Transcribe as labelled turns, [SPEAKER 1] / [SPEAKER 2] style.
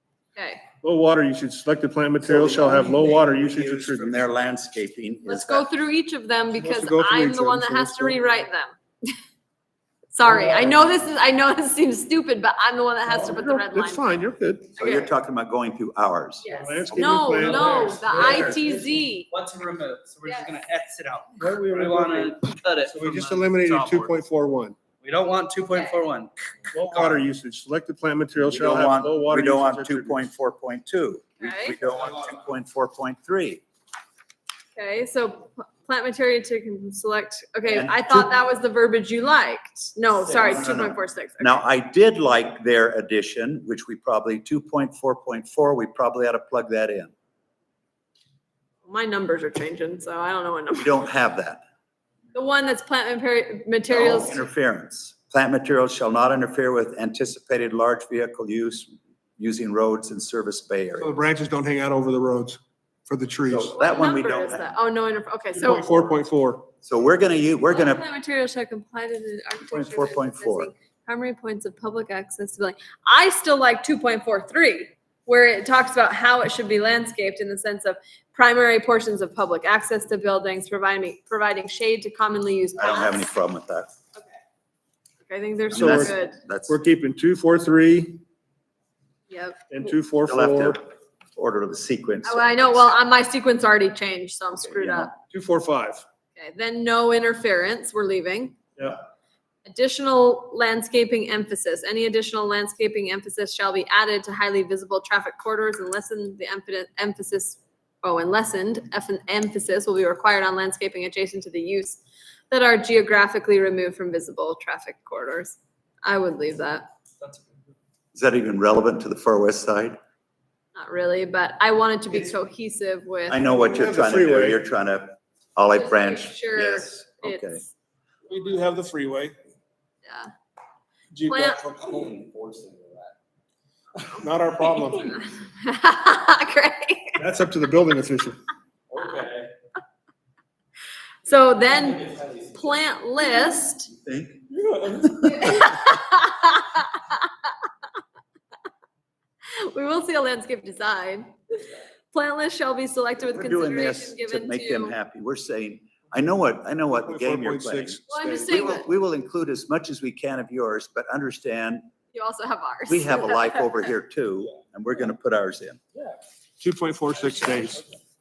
[SPEAKER 1] Okay,
[SPEAKER 2] Low water usage, selected plant materials shall have low water usage
[SPEAKER 3] Used From
[SPEAKER 2] attributes.
[SPEAKER 3] their landscaping. is
[SPEAKER 1] let's go
[SPEAKER 3] that-
[SPEAKER 1] through each of them
[SPEAKER 2] Let's
[SPEAKER 1] because
[SPEAKER 2] go through Oh,
[SPEAKER 1] I'm
[SPEAKER 2] each
[SPEAKER 1] the
[SPEAKER 2] of
[SPEAKER 1] one
[SPEAKER 2] them,
[SPEAKER 1] that
[SPEAKER 2] so
[SPEAKER 1] has
[SPEAKER 2] let's
[SPEAKER 1] to
[SPEAKER 2] go-
[SPEAKER 1] rewrite them. Sorry, I know this is, I know this seems stupid, but I'm the one that has to put the red
[SPEAKER 2] Oh, It's
[SPEAKER 1] line.
[SPEAKER 2] fine, you're good.
[SPEAKER 3] So you're talking about going through ours.
[SPEAKER 1] Yes.
[SPEAKER 2] Landscaping
[SPEAKER 1] No,
[SPEAKER 2] plan.
[SPEAKER 1] no, the
[SPEAKER 2] There.
[SPEAKER 1] ITZ.
[SPEAKER 4] What to remove, so we're just gonna X it out.
[SPEAKER 2] Right, we
[SPEAKER 4] We
[SPEAKER 2] were-
[SPEAKER 4] wanna cut it.
[SPEAKER 2] So we
[SPEAKER 4] from
[SPEAKER 2] just
[SPEAKER 4] the
[SPEAKER 2] eliminated
[SPEAKER 4] job
[SPEAKER 2] two
[SPEAKER 4] order.
[SPEAKER 2] point four one.
[SPEAKER 4] We don't want two point four one.
[SPEAKER 2] Low water usage, selected plant materials
[SPEAKER 3] We
[SPEAKER 2] shall
[SPEAKER 3] don't
[SPEAKER 2] have low
[SPEAKER 3] want,
[SPEAKER 2] water.
[SPEAKER 3] we don't want
[SPEAKER 2] usage
[SPEAKER 3] two point four point two. We
[SPEAKER 1] Right,
[SPEAKER 3] don't want two point four point three.
[SPEAKER 1] okay, so p- plant material to con- select, okay,
[SPEAKER 3] And
[SPEAKER 1] I
[SPEAKER 3] two-
[SPEAKER 1] thought that was the verbiage you liked. No, sorry,
[SPEAKER 3] No, no,
[SPEAKER 1] two
[SPEAKER 3] no.
[SPEAKER 1] point four six.
[SPEAKER 3] Now, I did like their addition, which we probably, two point four point four, we probably ought to plug that in.
[SPEAKER 1] My numbers are changing, so I don't know what number.
[SPEAKER 3] We don't have that.
[SPEAKER 1] The one that's plant
[SPEAKER 2] Oh,
[SPEAKER 1] mapari- materials,
[SPEAKER 3] Interference. Plant materials shall not interfere with anticipated large vehicle use using roads and service bay
[SPEAKER 2] So the
[SPEAKER 3] area.
[SPEAKER 2] branches don't hang out over the roads for the trees.
[SPEAKER 3] So That one we
[SPEAKER 1] number
[SPEAKER 3] don't
[SPEAKER 1] is that?
[SPEAKER 3] have.
[SPEAKER 1] Oh, no, interf- okay, so.
[SPEAKER 2] Four point four.
[SPEAKER 3] So we're gonna, u- we're
[SPEAKER 1] All
[SPEAKER 3] gonna,
[SPEAKER 1] Plant materials shall comply to the architecture.
[SPEAKER 3] 4.4.
[SPEAKER 1] and design Primary points of public access to building. I still like two point four three, where it talks about how it should be landscaped in the sense of primary portions of public access to buildings, providing, providing shade to commonly used
[SPEAKER 3] I don't have any
[SPEAKER 1] paths.
[SPEAKER 3] problem with that.
[SPEAKER 1] Okay, I think they're
[SPEAKER 3] I mean,
[SPEAKER 1] so
[SPEAKER 3] that's-
[SPEAKER 1] good.
[SPEAKER 3] That's
[SPEAKER 2] We're keeping two, four, three
[SPEAKER 1] Yep.
[SPEAKER 2] and two, four,
[SPEAKER 3] still have
[SPEAKER 2] four,
[SPEAKER 3] to order of the sequence.
[SPEAKER 1] Oh, I know, well, uh, my sequence already changed, so I'm screwed
[SPEAKER 3] Yeah.
[SPEAKER 1] up.
[SPEAKER 2] two, four, five.
[SPEAKER 1] Okay, then no interference, we're leaving.
[SPEAKER 2] Yeah.
[SPEAKER 1] Additional landscaping emphasis, any additional landscaping emphasis shall be added to highly visible traffic corridors and lessen the emphasis- emphasis, oh, and lessened eff- emphasis will be required on landscaping adjacent to the use that are geographically removed from visible traffic corridors. I would leave that,
[SPEAKER 4] That's-
[SPEAKER 3] Is that even relevant to the Far West Side?
[SPEAKER 1] not really, but I want it to be cohesive with.
[SPEAKER 3] I know what
[SPEAKER 2] We
[SPEAKER 3] you're
[SPEAKER 2] have the
[SPEAKER 3] trying to do.
[SPEAKER 2] freeway.
[SPEAKER 3] You're trying to
[SPEAKER 1] Just
[SPEAKER 3] olive
[SPEAKER 1] make
[SPEAKER 3] branch.
[SPEAKER 1] sure
[SPEAKER 3] Yes, okay.
[SPEAKER 1] It's,
[SPEAKER 2] We do have the freeway.
[SPEAKER 1] yeah.
[SPEAKER 2] Not our problem.
[SPEAKER 1] Great.
[SPEAKER 2] That's up to the building official.
[SPEAKER 1] So then, plant list.
[SPEAKER 3] Think?
[SPEAKER 1] We will see a landscape design. Plant list shall be selected with
[SPEAKER 3] We're doing this
[SPEAKER 1] consideration
[SPEAKER 3] to
[SPEAKER 1] given
[SPEAKER 3] make them
[SPEAKER 1] to.
[SPEAKER 3] happy. We're saying, I know what, I know what game you're playing.
[SPEAKER 2] 4.6
[SPEAKER 1] Well, I'm just
[SPEAKER 2] stays.
[SPEAKER 3] We
[SPEAKER 1] saying
[SPEAKER 3] will,
[SPEAKER 1] that
[SPEAKER 3] we will include as much as we can of yours, but understand,
[SPEAKER 1] you also have ours.
[SPEAKER 3] we have a life over here too, and we're gonna put ours in.
[SPEAKER 2] Two point four six days.